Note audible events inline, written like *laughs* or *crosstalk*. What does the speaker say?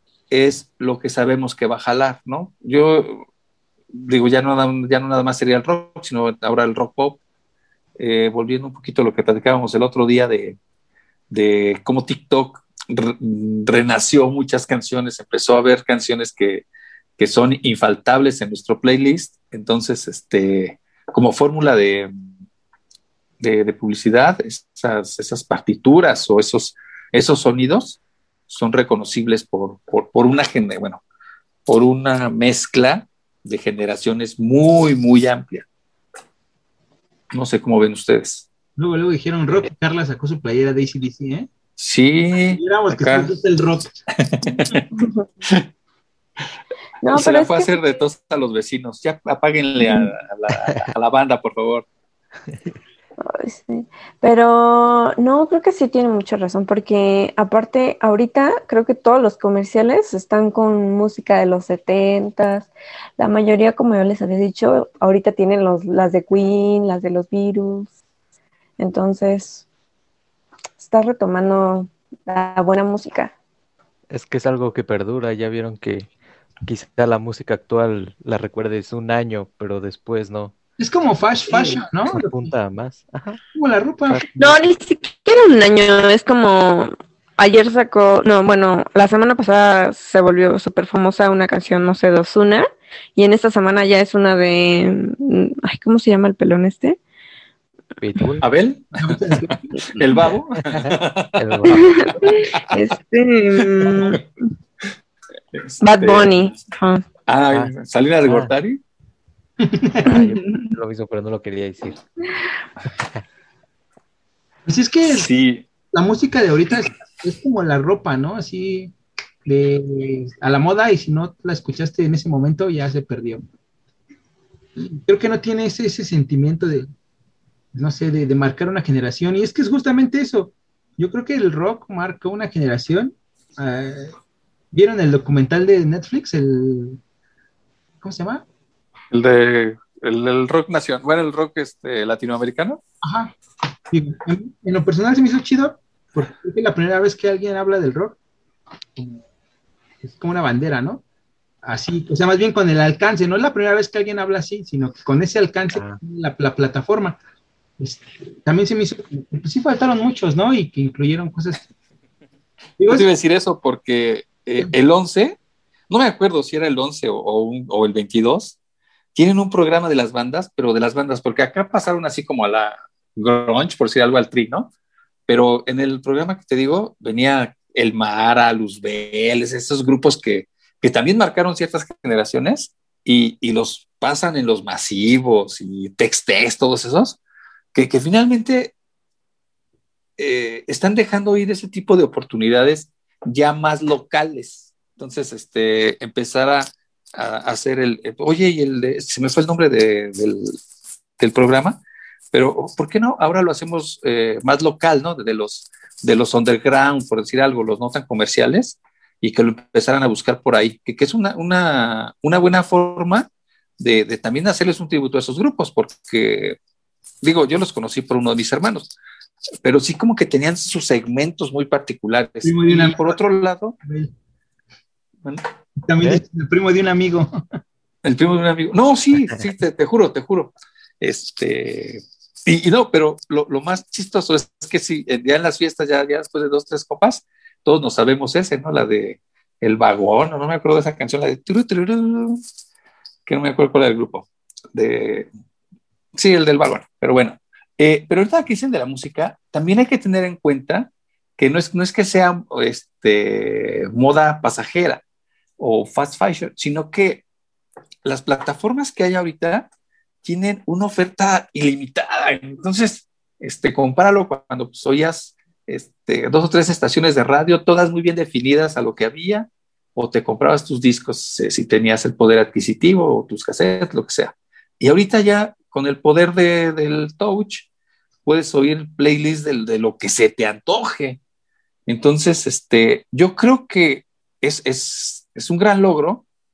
es lo que sabemos que va a jalar, ¿no? Yo digo, ya no, ya no nada más sería el rock, sino ahora el rock pop, eh, volviendo un poquito a lo que platicábamos el otro día de, de cómo TikTok re- renació muchas canciones, empezó a haber canciones que, que son infaltables en nuestro playlist. Entonces, este, como fórmula de, de, de publicidad, esas, esas partituras o esos, esos sonidos son reconocibles por, por, por una bueno, por una mezcla de generaciones muy, muy amplia. No sé cómo ven ustedes. Luego, luego dijeron rock Carla sacó su playera de ACDC, ¿eh? Sí, Miramos que gusta el rock. *laughs* No, se pero la es fue a que- hacer de tos a los vecinos. Ya apáguenle a, a la, a la banda, por favor. *laughs* Pero no, creo que sí tiene mucha razón, porque aparte, ahorita creo que todos los comerciales están con música de los setentas. La mayoría, como yo les había dicho, ahorita tienen los, las de Queen, las de los Beatles. Entonces, está retomando la buena música. Es que es algo que perdura, ya vieron que quizá la música actual la recuerdes un año, pero después no, Es como fast fashion, ¿no? se apunta más. Ajá. Como la ropa. No, ni siquiera un año, es como ayer sacó, no, bueno, la semana pasada se volvió súper famosa una canción, no sé, de Ozuna, y en esta semana ya es una de, mm, ay, ¿cómo se llama el pelón este? Pitbull, Abel, *laughs* el babo. el. *laughs* Este, mm, Este, Bad Bunny. ajá. Ah, Salinas de Ah. Gortari. Ah, yo lo mismo, pero no lo quería decir. *laughs* Pues es que Sí, la música de ahorita es, es como la ropa, ¿no? Así de a la moda y si no la escuchaste en ese momento ya se perdió. Creo que no tiene ese, ese sentimiento de, no sé, de, de marcar una generación. Y es que es justamente eso. Yo creo que el rock marcó una generación. Eh, ¿Vieron el documental de Netflix? El, ¿Cómo se llama? El de el, el rock nacional, bueno, el rock este, latinoamericano. Ajá. Y en, en lo personal se me hizo chido, porque que la primera vez que alguien habla del rock es como una bandera, ¿no? Así, o sea, más bien con el alcance, no es la primera vez que alguien habla así, sino que con ese alcance, Ah. la, la plataforma. Este, también se me hizo, pues sí faltaron muchos, ¿no? Y que incluyeron cosas. Digo, Yo es- te iba a decir eso porque eh, el 11, no me acuerdo si era el 11 o, o un- o el 22, tienen un programa de las bandas, pero de las bandas, porque acá pasaron así como a la grunge, por decir algo al tri, ¿no? Pero en el programa que te digo, venía El Mara, Luzbel, esos grupos que, que también marcaron ciertas generaciones y, y los pasan en los masivos y Tex-Tex, todos esos, que, que finalmente eh, están dejando ir ese tipo de oportunidades ya más locales. Entonces, este, empezar a, a hacer el, eh, oye, y el de, se me fue el nombre de- del, del programa, pero ¿por qué no? Ahora lo hacemos eh, más local, ¿no? De los, de los underground, por decir algo, los no tan comerciales, y que lo empezaran a buscar por ahí, que, que es una, una, una buena forma de, de también hacerles un tributo a esos grupos, porque, digo, yo los conocí por uno de mis hermanos, pero sí como que tenían sus segmentos muy particulares. Y por otro lado, bueno, También ¿Eh? el primo de un amigo. *laughs* el primo de un amigo. No, sí, sí, te, te juro, te juro. Este, y, y no, pero lo, lo más chistoso es que sí, eh, ya en las fiestas, ya, ya después de dos, tres copas, todos nos sabemos ese, ¿no? La de El Vagón, no, no me acuerdo de esa canción, la de turu, tururú, que no me acuerdo cuál era el grupo. De, sí, el del vagón, pero bueno. Eh, pero ahorita que dicen de la música, también hay que tener en cuenta que no es, no es que sea este, moda pasajera o fast fashion, sino que las plataformas que hay ahorita tienen una oferta ilimitada. Entonces, este, compáralo cuando pues, oías este, dos o tres estaciones de radio, todas muy bien definidas a lo que había, o te comprabas tus discos eh, si tenías el poder adquisitivo, o tus cassettes, lo que sea. Y ahorita ya, con el poder de, del touch, puedes oír playlists de, de, lo que se te antoje. Entonces, este, yo creo que es, es, es un gran logro